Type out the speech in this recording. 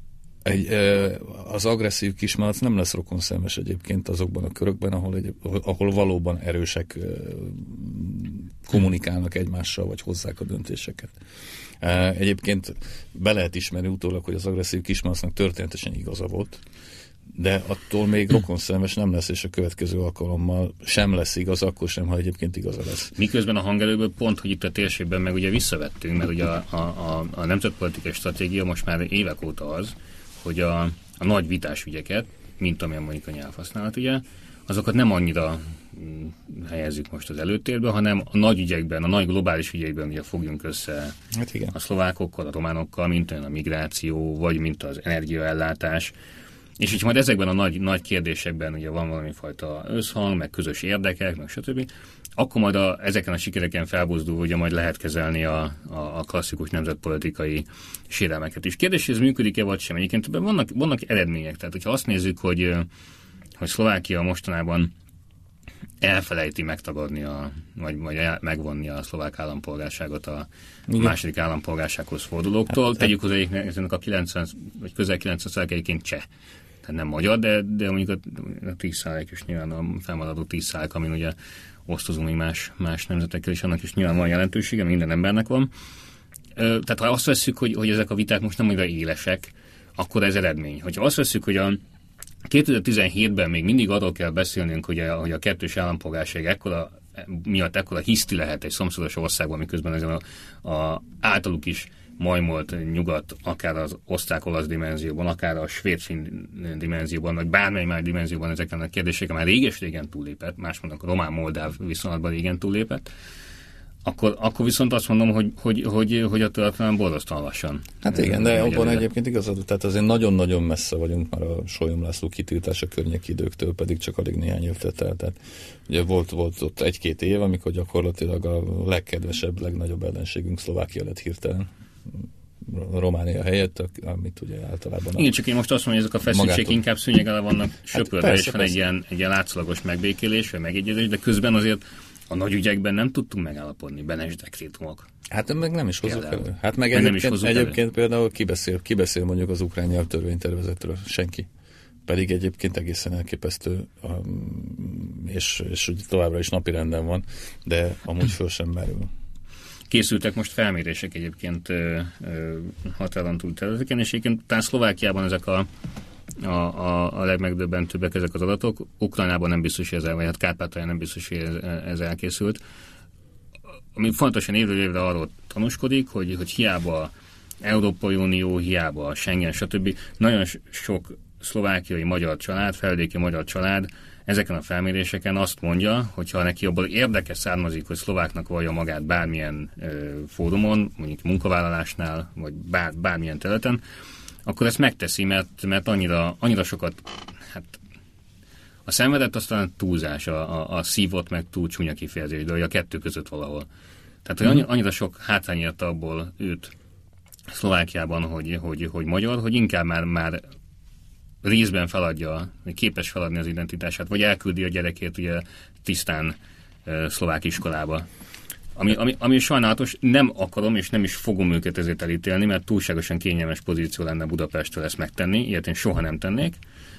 egy, az agresszív kismalac nem lesz rokonszenves egyébként azokban a körökben, ahol, egy, ahol valóban erősek kommunikálnak egymással, vagy hozzák a döntéseket. Egyébként be lehet ismerni utólag, hogy az agresszív kismalacnak történetesen igaza volt, de attól még rokonszenves nem lesz, és a következő alkalommal sem lesz igaz, akkor sem, ha egyébként igaza lesz. Miközben a hangerőből pont, hogy itt a térségben meg ugye visszavettünk, mert ugye a, a, a, a nemzetpolitikai stratégia most már évek óta az, hogy a, a nagy vitás ügyeket, mint amilyen mondjuk a nyelvhasználat, ugye, azokat nem annyira mm, helyezzük most az előtérbe, hanem a nagy ügyekben, a nagy globális ügyekben ugye fogjunk össze hát igen. a szlovákokkal, a románokkal, mint olyan a migráció, vagy mint az energiaellátás. És így majd ezekben a nagy, nagy kérdésekben ugye van valami fajta összhang, meg közös érdekek, meg stb akkor majd a, ezeken a sikereken felbuzdul, ugye majd lehet kezelni a, a, a klasszikus nemzetpolitikai sérelmeket is. Kérdés, hogy ez működik-e vagy sem. Egyébként vannak, vannak eredmények. Tehát, hogyha azt nézzük, hogy, hogy Szlovákia mostanában elfelejti megtagadni, a, vagy, vagy megvonni a szlovák állampolgárságot a Igen. második állampolgársághoz fordulóktól. Hát, Tegyük hozzá, ennek a 90, vagy közel 90 egyébként cseh nem magyar, de, de mondjuk a, a 10 is nyilván a felmaradó 10 amin ugye osztozunk még más, más nemzetekkel, és annak is nyilván van jelentősége, minden embernek van. Tehát ha azt veszük, hogy, hogy ezek a viták most nem annyira élesek, akkor ez eredmény. Hogyha azt veszük, hogy a 2017-ben még mindig arról kell beszélnünk, hogy a, hogy a kettős állampolgárság ekkora, miatt ekkora hiszti lehet egy szomszédos országban, miközben ez a, a általuk is majmolt nyugat, akár az osztrák-olasz dimenzióban, akár a svéd dimenzióban, vagy bármely más dimenzióban ezeken a kérdéseken már réges-régen túllépett, más mondok, román-moldáv viszonylatban régen túllépett, akkor, akkor viszont azt mondom, hogy, hogy, hogy, hogy a történelem borzasztóan lassan. Hát igen, de abban egyébként igazad, tehát azért nagyon-nagyon messze vagyunk már a Solyom László kitiltása környéki időktől, pedig csak alig néhány év tett el. Tehát ugye volt, volt ott egy-két év, amikor gyakorlatilag a legkedvesebb, legnagyobb ellenségünk Szlovákia lett hirtelen Románia helyett, amit ugye általában... Igen, csak én most azt mondom, hogy ezek a feszültségek magától... inkább szűnyeg alá vannak söpörve, hát és van egy ilyen, egy ilyen látszalagos megbékélés, vagy megegyezés, de közben azért a nagy ügyekben nem tudtunk megállapodni, Benes dekrétumok. Hát meg nem is hozok elő. Hát meg, meg egyébként, nem is egyébként elő. például kibeszél, kibeszél mondjuk az ukrán nyelvtörvénytervezetről? Senki. Pedig egyébként egészen elképesztő, um, és, és továbbra is napi renden van, de amúgy föl sem merül. Készültek most felmérések egyébként határon túl területeken, és egyébként talán Szlovákiában ezek a a, a, a legmegdöbbentőbbek ezek az adatok. Ukrajnában nem biztos, hogy ez, vagy hát Kárpátalján nem biztos, hogy ez, ez elkészült. Ami fontosan évről évre arról tanúskodik, hogy, hogy hiába Európai Unió, hiába Schengen, stb. Nagyon sok szlovákiai magyar család, feldéki magyar család ezeken a felméréseken azt mondja, hogy ha neki abból érdeke származik, hogy szlováknak vallja magát bármilyen ö, fórumon, mondjuk munkavállalásnál, vagy bár, bármilyen területen, akkor ezt megteszi, mert, mert annyira, annyira sokat, hát a szenvedett aztán túlzás, a, a, a szívott meg túl csúnya kifejezés, de a kettő között valahol. Tehát, hogy mhm. annyira sok hátrány abból őt Szlovákiában, hogy, hogy, hogy magyar, hogy inkább már, már részben feladja, képes feladni az identitását, vagy elküldi a gyerekét ugye tisztán szlovák iskolába. Ami, ami, ami sajnálatos, nem akarom és nem is fogom őket ezért elítélni, mert túlságosan kényelmes pozíció lenne Budapestről ezt megtenni, ilyet én soha nem tennék.